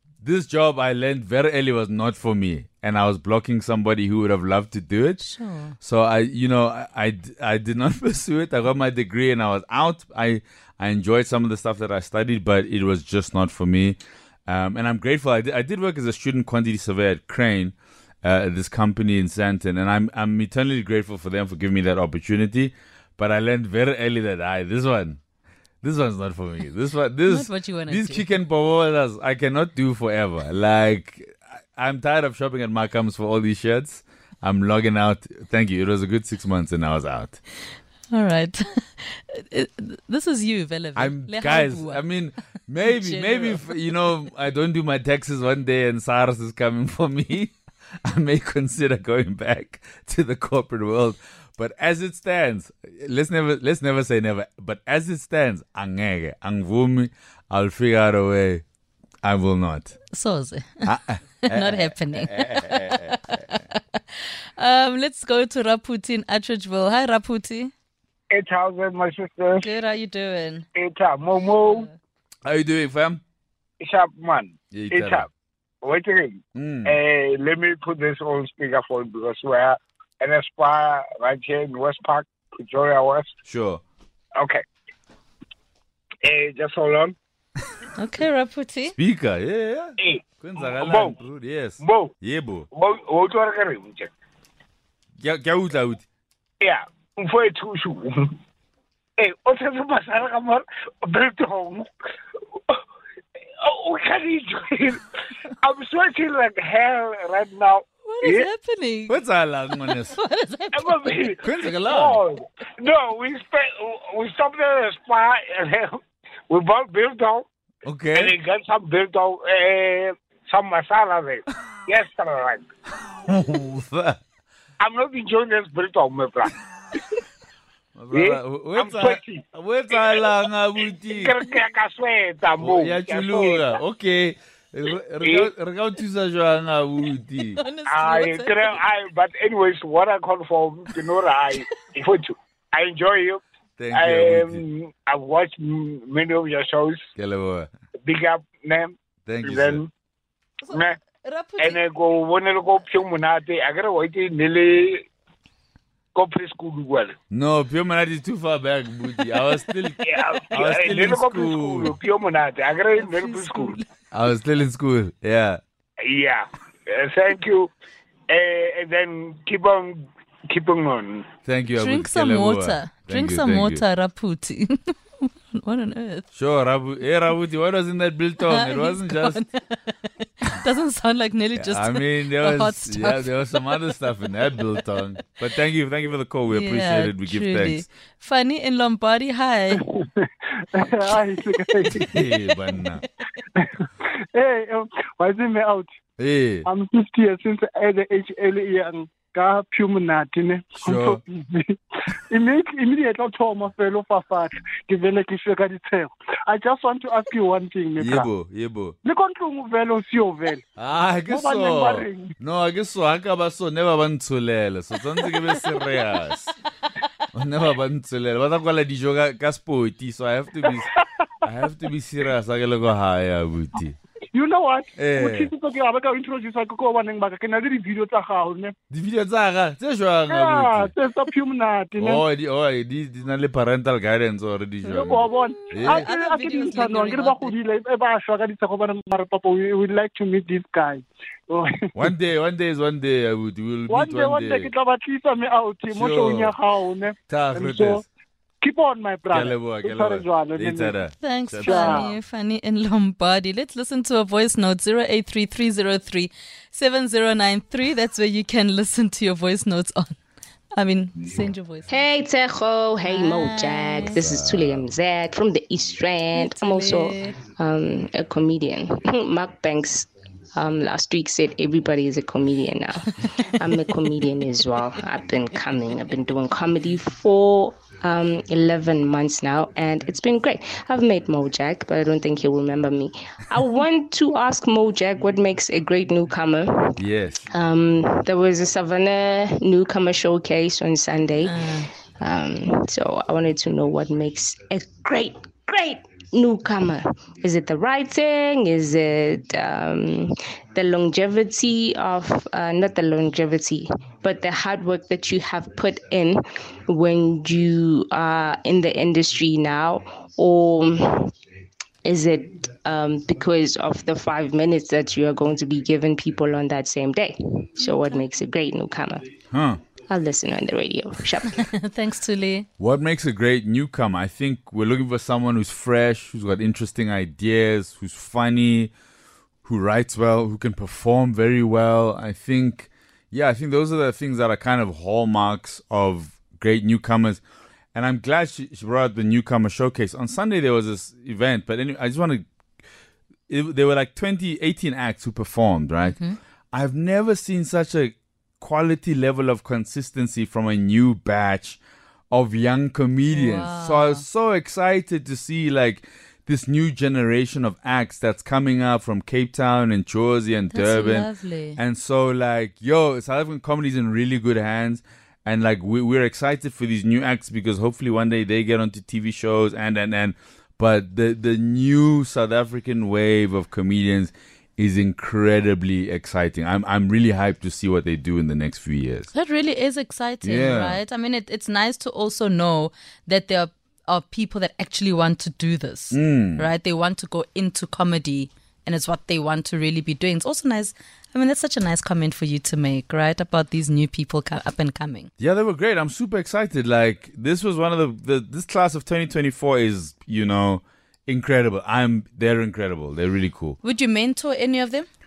This job I learned very early was not for me, and I was blocking somebody who would have loved to do it. Sure. So I, you know, I, I did not pursue it. I got my degree and I was out. I, I enjoyed some of the stuff that I studied, but it was just not for me. Um, and I'm grateful. I did, I did work as a student quantity surveyor at Crane, uh, this company in Sandton, and I'm, I'm eternally grateful for them for giving me that opportunity. But I learned very early that I, this one, this one's not for me. This one, this, what you wanna these do. chicken powers, I cannot do forever. Like, I- I'm tired of shopping at Markham's for all these shirts. I'm logging out. Thank you. It was a good six months, and I was out. All right. this is you, Velev. I'm Le guys. I mean, maybe, maybe if, you know, I don't do my taxes one day, and SARS is coming for me. I may consider going back to the corporate world. But as it stands, let's never let's never say never. But as it stands, angeke, angvumi, I'll figure out a way. I will not. Soze. Ah, Not happening. um, let's go to Raputi in Atteridgeville. Hi, Raputi. 8,000, my sisters. Good. How you doing? 8 up. Momo, How you doing, fam? sharp man. Yeah, 8 up. Wait a minute. Mm. Uh, let me put this on speakerphone because we're in a spa right here in West Park, Victoria West. Sure. Okay. Uh, just hold on. Okay, Raputi. Speaker, yeah, yeah. Hey, Kwenzakalani, Bo. bro? Yes. Mo, Yebo. mo, mo twa re re mtse. Ke ke a utlwa uthi. Yeah, mfo e thushu. Eh, o tshetse masara ka mara, biltong. Oh, we can't enjoy it. I'm sweating like hell right now. What is Yeah. happening? What's our long this? What is happening? I'm a bit- Kwenzeka la? No, no, we spent, we stopped at a spa and then we bought biltong Okay. and Okay. then got some biltong, uh, some masala there. yes, right. I'm not enjoying this biltong, my brother. Eh? What's I'm sweating. What's our long abuti? Ke re a oh, mo. Ya ke a chuluga. sweta. Okay. Eh? Re ka- o thusa jwang abuti? Honestly, I, what's ke re, happening? I, but anyways, what I confirm, you know, I, I enjoy you. Thank you. Um, I've watched many of your shows. Ke a. Big up, name. Thank you. sir. Then, ne, Raputi, ene uh, go bonele ko pheng monate a kere wa itse ne le ko preschool kwale No, Pure Manati is too far back, Buti. I was still, Yeah, I was still in school. preschool pio monate a kere ne le preschool I was still in school. Yeah. yeah Uh, thank you uh, and then keep on keeping on Thank you. drink abuti. Ke some water. Thank Drink you, some thank you. water, Raputi. what on earth? Sure, Rabu. Hey, Rabuti, what was in that biltong? It wasn't just. Doesn't sound like Nelly just. I mean, there the hot was yeah, there was some other stuff in that biltong. But thank you, thank you for the call. We appreciate it. We give truly. thanks. Funny in Lombardi, hi. Hi, Hey, banna. hey, um, why is me out? Hey, I'm 50 years since I the age early young. ka pumonate ne? Immediately o thoma fela o fafatlha ke vele ke swe ka ditshego i just want to ask you one thing yebo yebo. Le ko ntlong vele o seo vele ah ke so. no ke so a ka ba so ne ba ba ntsholela so tshwanetse ke be serious. O ne ba ba ntsholela ba tla kwala dijo ka spoti so i have to be i have to be serious a ke le ko haya buti. You know what? Eh. O thitse ke aba ka introduce ka ko baneng ba ka ke na le di video tsa gago ne. Di video tsa ga tse jwang Yeah, abuti? tse sa pumunati ne. Oh, di oh, di di na le parental guidance or di Ke jwang. bo bona. Eh. A ke Other ke di videos ntsha no, lingering ke re ba out there. godile e ba shwa ka ditshego bana mara papa we would like to meet this guy. One day, one day is one day, abuti. We'll one day one day ke tla ba tlisa me out mo Sure. ya gago ne Ta And grotes. so, keep on my Ke brother leboha, ke a O tshware leboha. jwalo, ne, Later, ne. da. Thanks, Ciao. Fanny. Fanny in Lombardi. Let's listen to a voice note 083303 7093. That's where you can listen to your voice notes on. I mean, send your voice. Hey Tejo, hey Mojak. This is Tuli Mzak from the East Rand. I'm also um, a comedian. Mark Banks um, last week said everybody is a comedian now. I'm a comedian as well. I've been coming. I've been doing comedy for um, 11 months now, and it's been great. I've met Mojak, but I don't think he'll remember me. I want to ask Mojak what makes a great newcomer. Yes. Um, there was a Savanna newcomer showcase on Sunday. Um, so I wanted to know what makes a great, great newcomer. Is it the writing? Is it um, the longevity of, uh, not the longevity, but the hard work that you have put in when you are in the industry now? Or is it um, because of the five minutes that you are going to be giving people on that same day? So, what makes a great newcomer? Huh. I'll listen on the radio. Shop. Thanks, Tuli. What makes a great newcomer? I think we're looking for someone who's fresh, who's got interesting ideas, who's funny, who writes well, who can perform very well. I think, yeah, I think those are the things that are kind of hallmarks of great newcomers. And I'm glad she, she brought up the newcomer showcase. On Sunday, there was this event, but anyway, I just want to. It, there were like 20, 18 acts who performed, right? Mm-hmm. I've never seen such a quality level of consistency from a new batch of young comedians. So I was so excited to see like this new generation of acts that's coming up from Cape Town and Jersey and That's Durban. lovely. And so like, yo, South African comedy is in really good hands. And like we, we're excited for these new acts because hopefully one day they get onto TV shows and and and but the the new South African wave of comedians is incredibly exciting. I'm I'm really hyped to see what they do in the next few years. That really is exciting, Yeah. right? I mean, it, it's nice to also know that there are, are people that actually want to do this, Hmm. right? They want to go into comedy and it's what they want to really be doing. It's also nice. I mean, that's such a nice comment for you to make, right? About these new people up and coming. Yeah, they were great. I'm super excited. Like this was one of the, the this class of 2024 is you know incredible. I'm they're incredible. They're really cool. Would you mentor any of them?